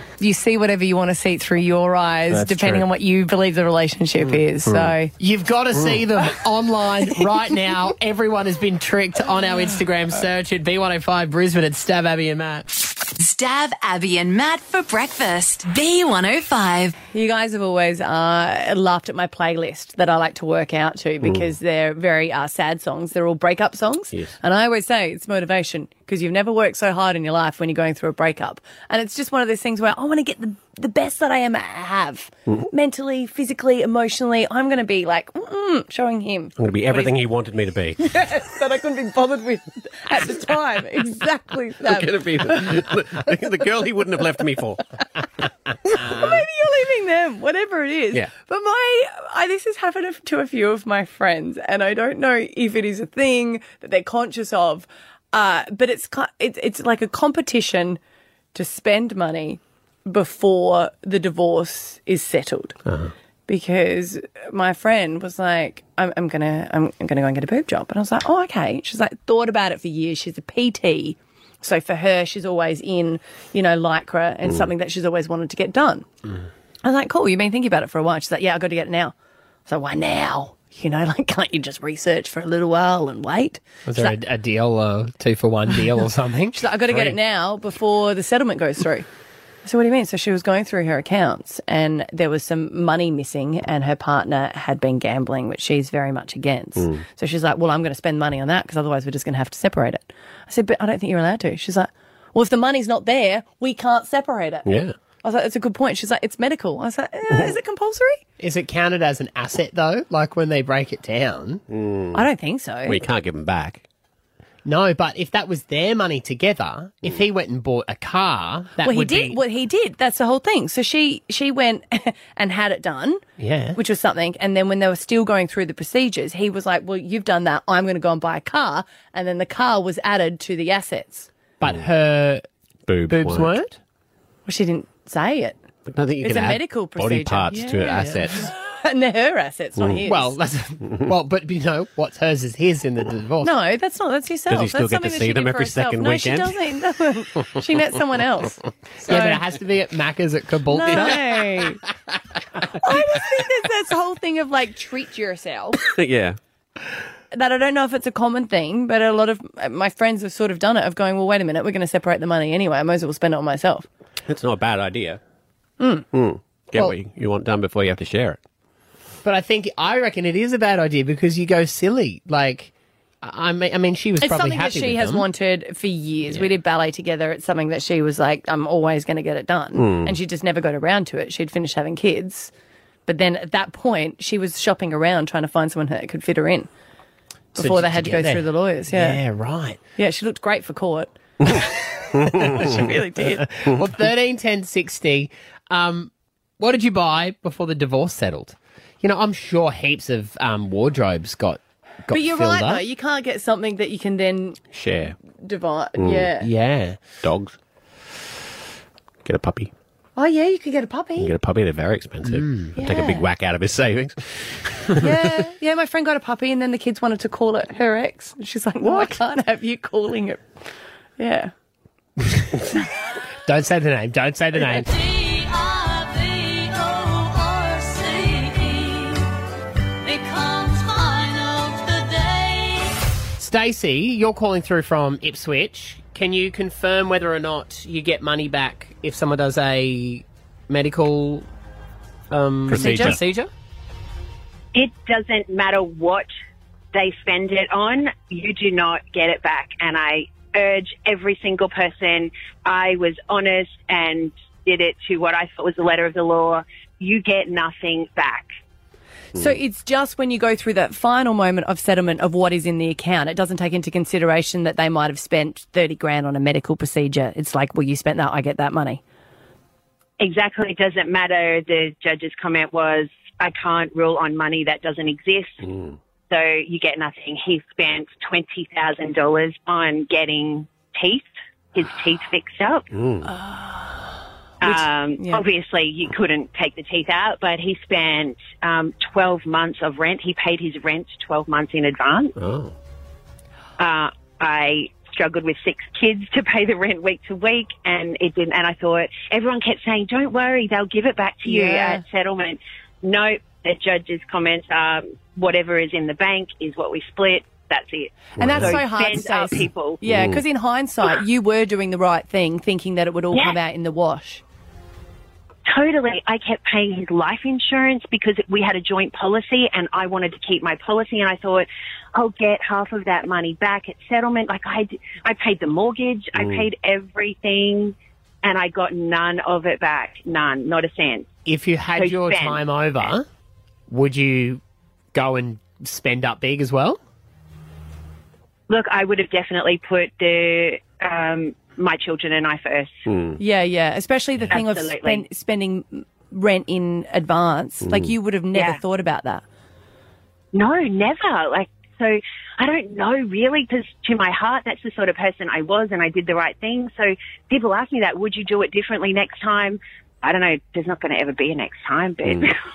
Mm-hmm. you see whatever you want to see through your eyes, That's depending true. on what you believe the relationship is. So Mm, You've got to Mm. Mm. see them online right now. Everyone has been tricked on our Instagram Uh. search at B105 Brisbane at Stab Abby and Matt. Stab Abby and Matt for breakfast. B105. You guys have always uh, laughed at my playlist that I like to work Mm. out to because they're very uh, sad songs. They're all breakup songs. Yes. And I always say it's motivation. because you've never worked so hard in your life when you're going through a breakup. And it's just one of those things where I want to get the, the best that I am I have Mhm. mentally, physically, emotionally. I'm going to be like, mm showing him. I'm going to be everything he wanted me to be. yes, that I couldn't be bothered with at the time. Exactly Um, that. I'm going to be the, the girl he wouldn't have left me for. Well, maybe you're leaving them, whatever it is. Yeah. But my, I, this has happened to a few of my friends, and I don't know if it is a thing that they're conscious of, uh, but it's, ki- it's it's like a competition to spend money before the divorce is settled. Because my friend was like, I'm, I'm gonna, I'm, I'm gonna go and get a boob job, and I was like, oh, okay. She's like, thought about it for years. She's a PT, so for her, she's always in, you know, lycra and Mm. something that she's always wanted to get done. I was like, cool, you've been thinking about it for a while. She's like, yeah, I've got to get it now. So why now? You know, like, can't you just research for a little while and wait? Was She's there like, a, a deal, a two for one deal or something? she's like, I've got to get it now before the settlement goes through. So what do you mean? So she was going through her accounts and there was some money missing and her partner had been gambling, which she's very much against. Mm. So she's like, well, I'm going to spend money on that because otherwise we're just going to have to separate it. I said, but I don't think you're allowed to. She's like, well, if the money's not there, we can't separate it. Yeah. I was like, that's a good point. She's like, it's medical. I was like, eh, is it compulsory? Is it counted as an asset though? Like when they break it down? I don't think so. Hmm. Well, you can't give him back. No, but if that was their money together, if he went and bought a car, that well, he would did. be Well, he did. That's the whole thing. So she she went and had it done, yeah. which was something. And then when they were still going through the procedures, he was like, "Well, you've done that. I'm going to go and buy a car." And then the car was added to the assets. Mm. But her Boob boobs weren't. weren't. Well, she didn't say it. But I think you it's can a add medical body procedure. parts to Yeah. assets. and they're her assets, not his. Well, that's, well, but you know what's hers is his in the divorce. no, that's not. That's yourself. still that's something get to that see she them did for every herself. second no, weekend? she doesn't. she met someone else. Yeah, but it has to be at Macca's at Caboolture. No. I just think there's this whole thing of like treat yourself. yeah. That I don't know if it's a common thing, but a lot of my friends have sort of done it of going, well, wait a minute, we're going to separate the money anyway. I might as well spend it on myself. That's not a bad idea. Mm. Mm. Get Well- what you, you want done before you have to share it. But I think I reckon it is a bad idea because you go silly. Like, I I mean, I mean, she was It's probably something that happy she with has them. wanted for years. We did ballet together. It's something that she was like, I'm always going to get it done. Mm. And she just never got around to it. She'd finished having kids. But then at that point, she was shopping around trying to find someone that could fit her in So before to- they to had to get go there. through the lawyers. Yeah. Yeah, right. Yeah, she looked great for court. she really did. well, thirteen, ten, sixty. Um, what did you buy before the divorce settled? You know, I'm sure heaps of um, wardrobes got got but you're filled right, up. though. You can't get something that you can then Share. divide. Hmm. Mm. Yeah. Yeah. Dogs. Get a puppy. Oh, yeah, you could get a puppy. You can get a puppy. They're very expensive. Take a Yeah. big whack out of his savings. yeah, yeah. My friend got a puppy, and then the kids wanted to call it her ex. And she's like, "Well, I can't have you calling it." Yeah. Don't say the name. Don't say the name. Stacey, you're calling through from Ipswich. Can you confirm whether or not you get money back if someone does a medical um, Procedure. procedure? It doesn't matter what they spend it on, you do not get it back. And I urge every single person, I was honest and did it to what I thought was the letter of the law. You get nothing back. So it's just when you go through that final moment of settlement of what is in the account, it doesn't take into consideration that they might have spent thirty grand on a medical procedure. It's like, well, you spent that, I get that money. Exactly. It doesn't matter. The judge's comment was, I can't rule on money that doesn't exist. So you get nothing. He spent $20,000 on getting teeth, his teeth fixed up. Ah. Um, Obviously, you couldn't take the teeth out, but he spent um, 12 months of rent. He paid his rent 12 months in advance. Oh. Uh, I struggled with six kids to pay the rent week to week, and it didn't. And I thought everyone kept saying, "Don't worry, they'll give it back to you Yeah. at settlement." No, the judge's comments are whatever is in the bank is what we split. That's it. And that's so hard to send say. Our people, Yeah, because in hindsight, you were doing the right thing, thinking that it would all Yeah. come out in the wash. Totally. I kept paying his life insurance because we had a joint policy and I wanted to keep my policy and I thought I'll get half of that money back at settlement. Like I, d- I paid the mortgage, I Mm. paid everything and I got none of it back. None, not a cent. If you had So your spend. time over, would you go and spend up big as well? Look, I would have definitely put the, um, my children and I first. Mm. Yeah, yeah. Especially the thing of Absolutely. spend, spending rent in advance. Like Mm. you would have never Yeah. thought about that. No, never. Like, so I don't know really because to my heart, that's the sort of person I was and I did the right thing. So people ask me that, would you do it differently next time? I don't know. There's not going to ever be a next time, but